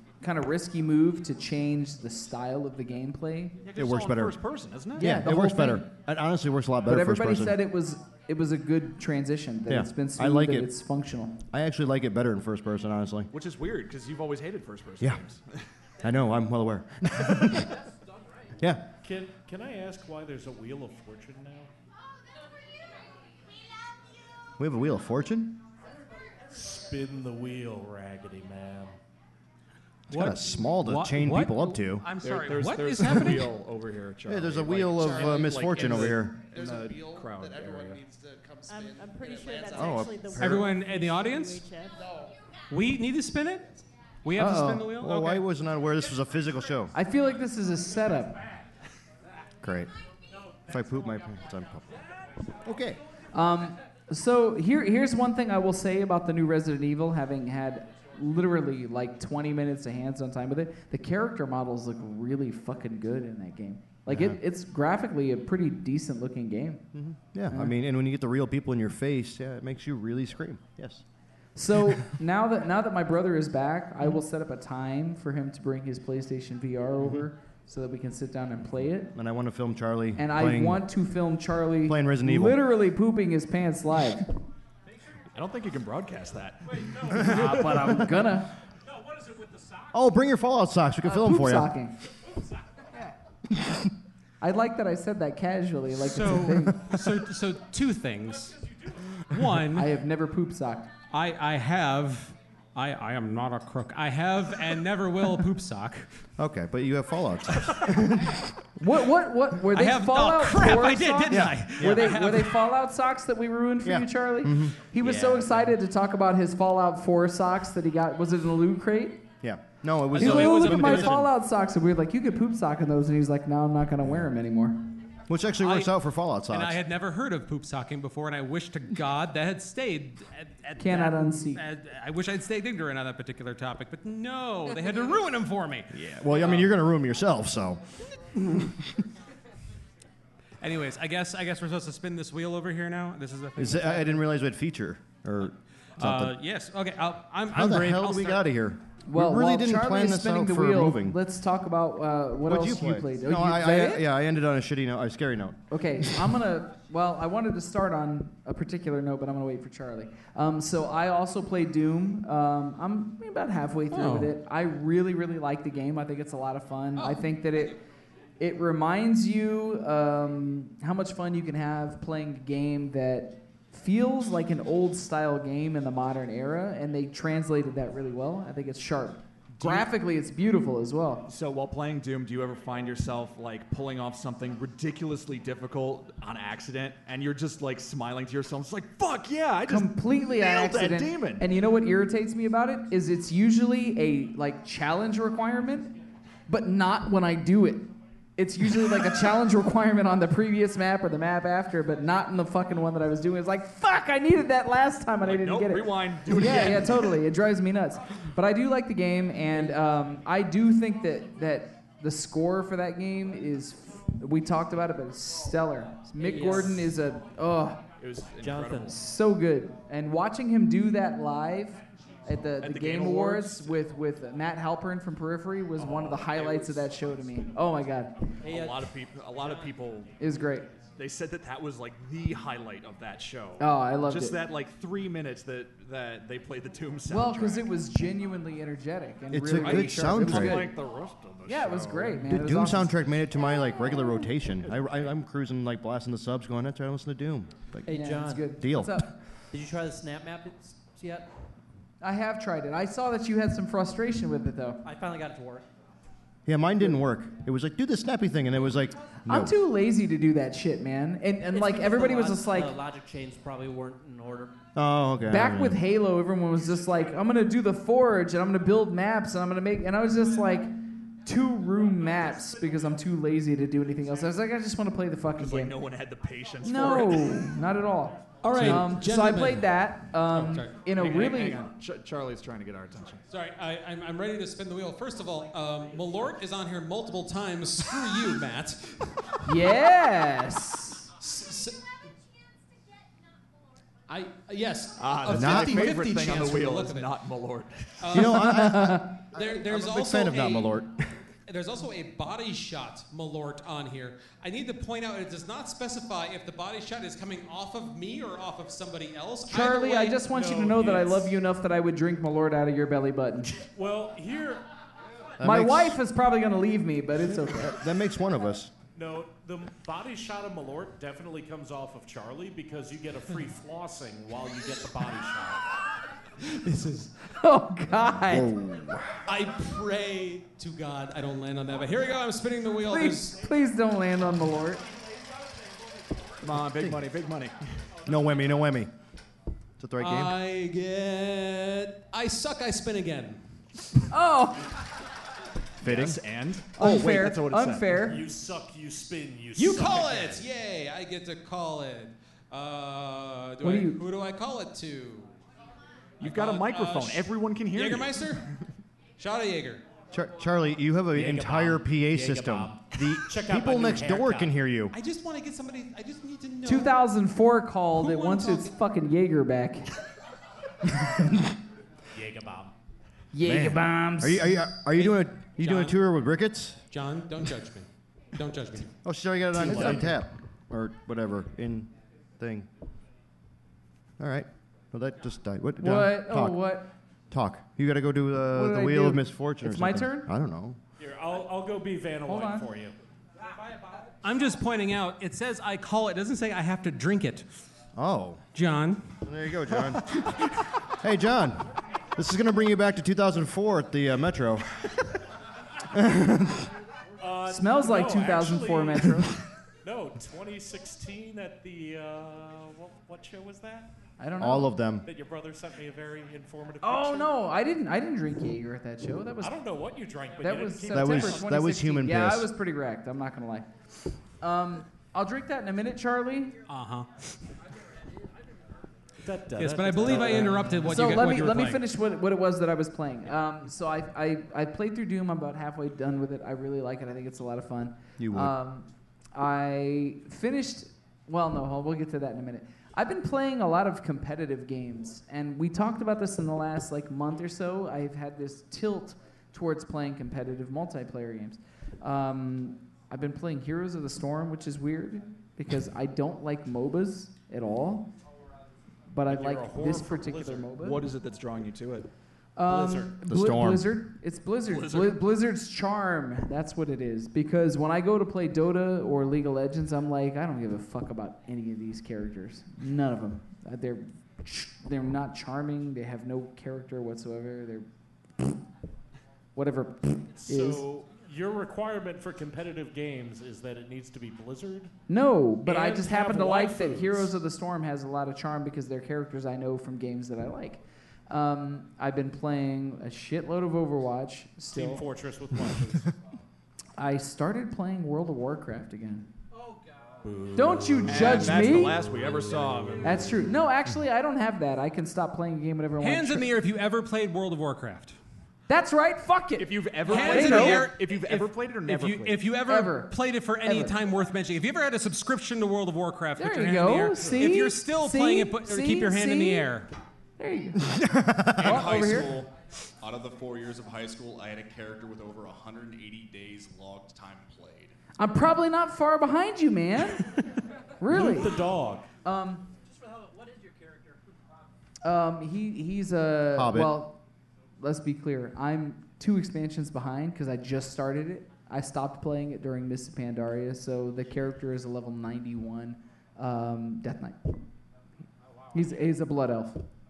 kind of risky move to change the style of the gameplay. It works better. First person, isn't it? Yeah, Yeah, the it works whole better. thing. It honestly works a lot better. But first everybody person. said it was it was a good transition. That Yeah. it's been I smooth, like that it. it's functional. I actually like it better in first person. Honestly, Which is weird because you've always hated first person Yeah. games. I know I'm well aware. yeah, Can Can I ask why there's a Wheel of Fortune now? We love you. we have a Wheel of Fortune. Spin the wheel, Raggedy Man. It's kind of small to chain people up to. I'm There- sorry. there's what there's is a happening? wheel over here, Charlie. Yeah, there's a Uh, like- wheel of Charlie, uh, like, misfortune in over the- here. There's in a the wheel crowd that everyone area. needs to come spin. I'm, I'm pretty and it sure lands that's on- Oh, actually the word Everyone in the audience, you reach it. we need to spin it. We have to spin the wheel. Well, okay. I was not aware this was a physical show. I feel like this is a setup. Great. If I poop my pants, I'm okay. So here, here's one thing I will say about the new Resident Evil, having had literally like 20 minutes of hands-on time with it. The character models look really fucking good in that game. Like it, it's graphically a pretty decent-looking game. Yeah, I mean, and when you get the real people in your face, yeah, it makes you really scream. Yes. So now that now that my brother is back, I will set up a time for him to bring his PlayStation VR Mm-hmm. over so that we can sit down and play it. And I want to film Charlie. And playing, I want to film Charlie playing Resident Evil. literally pooping his pants live. I don't think you can broadcast that. Uh, but I'm gonna Oh, bring your Fallout socks. We can Uh, film poop for you. socking. I like that I said that casually. Like it's a So, thing. so, so two things. One, I have never poop socked. I, I have I, I am not a crook. I have and never will poop sock. Okay, but you have Fallout. socks. What what what were I they have- oh, Fallout crap, horror I did, socks? didn't I? Yeah. Were they I have- Mm-hmm. were they Fallout socks that we ruined for Yeah. you, Charlie? He was so Yeah. excited to talk about his Fallout 4 socks that he got. Was it in a loot crate? yeah. No, it was. He was it like, was look a at my petition. Fallout socks, and we were like, you could poop sock in those, and he was like, no, I'm not gonna wear them anymore. Which actually works I- out for Fallout socks. And I had never heard of poop socking before, and I wish to God that had stayed. At, at Cannot that- unsee. at- I wish I'd stayed ignorant on that particular topic, but no, they had to ruin them for me. yeah. Well, uh, I mean, you're going to ruin 'em yourself, so. Anyways, I guess I guess we're supposed to spin this wheel over here now. This is the Is it, I I didn't realize we had feature or something. Uh, yes. Okay. I'll, I'm. How I'm the brave. hell I'll did we start. got out of here? Well, we really while didn't Charlie plan is this spinning out the for wheel, moving. let's talk about uh, what What'd else you play? played. Oh, No, you I, played I, it? yeah, I ended on a shitty note, a scary note. Okay, I'm gonna. Well, I wanted to start on a particular note, but I'm gonna wait for Charlie. Um, so I also play Doom. Um, I'm about halfway through with it. I really, really like the game. I think it's a lot of fun. I think that it it reminds you um, how much fun you can have playing a game that feels like an old style game in the modern era, and they translated that really well. I think it's sharp. Graphically, it's beautiful as well. So while playing Doom, do you ever find yourself like pulling off something ridiculously difficult on accident, and you're just like smiling to yourself, it's like "fuck yeah, I just completely an nailed accident. that demon." And you know what irritates me about it is it's usually a like challenge requirement, but not when I do it. It's usually like a challenge requirement on the previous map or the map after, but not in the fucking one that I was doing. It's like fuck, I needed that last time and I Like, didn't nope, get it. rewind, do it yeah, again. yeah, totally. It drives me nuts. But I do like the game, and um, I do think that that the score for that game is. We talked about it, but it's stellar. Mick Gordon is a oh it was Jonathan. so good. And watching him do that live at the, the, the Game, Game Awards, with, with Matt Halpern from Periphery was one of the highlights of that show to me. Oh my God. Hey, a uh, lot of people. A lot of people. It was great. They said that that was like the highlight of that show. Oh, I loved just it. that like three minutes that that they played the Doom soundtrack. Well, because it was genuinely energetic and It's a really good really sharp. It was soundtrack. good. like the rest of the Yeah, it was show. great, man. The It was Doom awesome. soundtrack made it to my like regular rotation. I, I, I'm cruising like blasting the subs, going, that's right, I listen to Doom. Like, Hey, Yeah, John. it's good. Deal. What's up? Did you try the snap map it's- yet? I have tried it. I saw that you had some frustration with it though. I finally got it to work. yeah, mine didn't work. It was like, do the snappy thing, and it was like, no. I'm too lazy to do that shit, man. And and It's like because the everybody was log- just like the logic chains probably weren't in order. oh, okay. Back yeah. with Halo, everyone was just like, I'm gonna do the forge and I'm gonna build maps and I'm gonna make and I was just like two room maps because I'm too lazy to do anything else. I was like, I just wanna play the fucking Because like game. no one had the patience for no, it. not at all. All right, Um, so I gentlemen. played that um, sorry. in a Hang on, really hang on. Ch- Charlie's trying to get our attention. Sorry, I, I'm, I'm ready to spin the wheel. First of all, um, Malort is on here multiple times. Screw you, Matt. Yes. S- s- I yes, Ah, a that's my 50 favorite 50 thing on chance the for the wheel look is of it. not Malort. You know, I, I, There, there's I'm a also big fan of a, not Malort. There's also a body shot Malort on here. I need to point out it does not specify if the body shot is coming off of me or off of somebody else. Either Charlie, I way- just want you to no, know that I it's- love you enough that I would drink my lord out of your belly button. Well, here, That my makes- wife is probably gonna leave me, but it's okay. That makes one of us. no, the body shot of Malort definitely comes off of Charlie because you get a free flossing while you get the body shot. This is. Oh God. I pray to God I don't land on that. But here we go. I'm spinning the wheel. Please, There's- please don't land on my lord. Come on, big money, big money. No whammy, no whammy. Is that the right game? I get. I suck. I spin again. Oh. Fitting. Yes, and Unfair. oh wait, that's what it said. unfair. You suck, you spin, you. You suck call again. it. Yay! I get to call it. Uh, do What I, do you- Who do I call it to? You've got a Uh, microphone. uh, sh- Everyone can hear you. Jägermeister. Shot of Jaeger. Char- Charlie, you have an entire PA system. Jägerbomb. The Check out people my new next door haircut. can hear you. I just want to get somebody. I just need to know. 2004 called Who it won wants its talking? fucking Jaeger back. Jägerbomb. Jaeger bombs. Are you are you, are you doing a you doing a John? tour with Ricketts? John, don't judge me. Don't judge me. Oh, she already got it on, it's on tap or whatever in thing. All right. Well, that just died. What? John, what? Oh, Talk. what? Talk. You got to go do What uh, did the I wheel of do? misfortune. or It's my something. turn? I don't know. Here, I'll, I'll go be Vanna Hold White on. for you. I'm just pointing out. It says I call it. Doesn't say I have to drink it. Oh, John. Well, there you go, John. hey, John. This is going to bring you back to 2004 at the uh, Metro. Uh, Smells like no, 2004 actually- Metro. No, 2016 at the uh, what, what show was that? I don't know. All of them. That your brother sent me a very informative. Oh picture? no, I didn't. I didn't drink Jaeger at that show. That was I don't know what you drank, but that you was didn't keep That September was- that was 2016. human Yeah, piss. I was pretty wrecked. I'm not gonna lie. Um, I'll drink that in a minute, Charlie. Uh huh. Da, da, Yes, da, but I da, believe da, I da. interrupted what so you. let what me you were let me playing. finish what, what it was that I was playing. Um, so I, I I played through Doom. I'm about halfway done with it. I really like it. I think it's a lot of fun. You would. Um, I finished. Well, no, hold- we'll get to that in a minute. I've been playing a lot of competitive games, and we talked about this in the last like month or so. I've had this tilt towards playing competitive multiplayer games. Um, I've been playing Heroes of the Storm, which is weird because I don't like MOBAs at all. But I You're a like whore this for particular Blizzard. MOBA. What is it that's drawing you to it? Um, Blizzard. The Bli- storm. Blizzard. It's Blizzard. Bli- Blizzard. Blizzard's charm. That's what it is. Because when I go to play Dota or League of Legends, I'm like, I don't give a fuck about any of these characters. None of them. They're ch- they're not charming. They have no character whatsoever. They're whatever is. So your requirement for competitive games is that it needs to be Blizzard. No, but I And just happen have to like that waifus. Heroes of the Storm has a lot of charm because they're characters I know from games that I like. Um, I've been playing a shitload of Overwatch still. Team Fortress with weapons. I started playing World of Warcraft again. Oh God! Don't you judge and that's me? the last we ever saw of him. that's true. No, actually, I don't have that. I can stop playing a game whenever I want. Hands in the air if you ever played World of Warcraft. That's right. Fuck it. If you've ever Hands played in it, the or- air. if you've ever played it or never if you played it. if you ever, Ever. played it for any Ever. time worth mentioning, if you ever had a subscription to World of Warcraft, There put your you hand in the go. air. See? If you're still See? playing it, put, or See? keep your hand in the See? air. there you go. In Oh, high over here. school, out of the four years of high school, I had a character with over 180 days logged time played. I'm probably not far behind you, man. really? the dog. Um, Just for the hell of it, what is your character? um, he he's a Hobbit. well. Let's be clear. I'm two expansions behind because I just started it. I stopped playing it during Mists of Pandaria, so the character is a level 91 um, Death Knight. He's he's a blood elf. I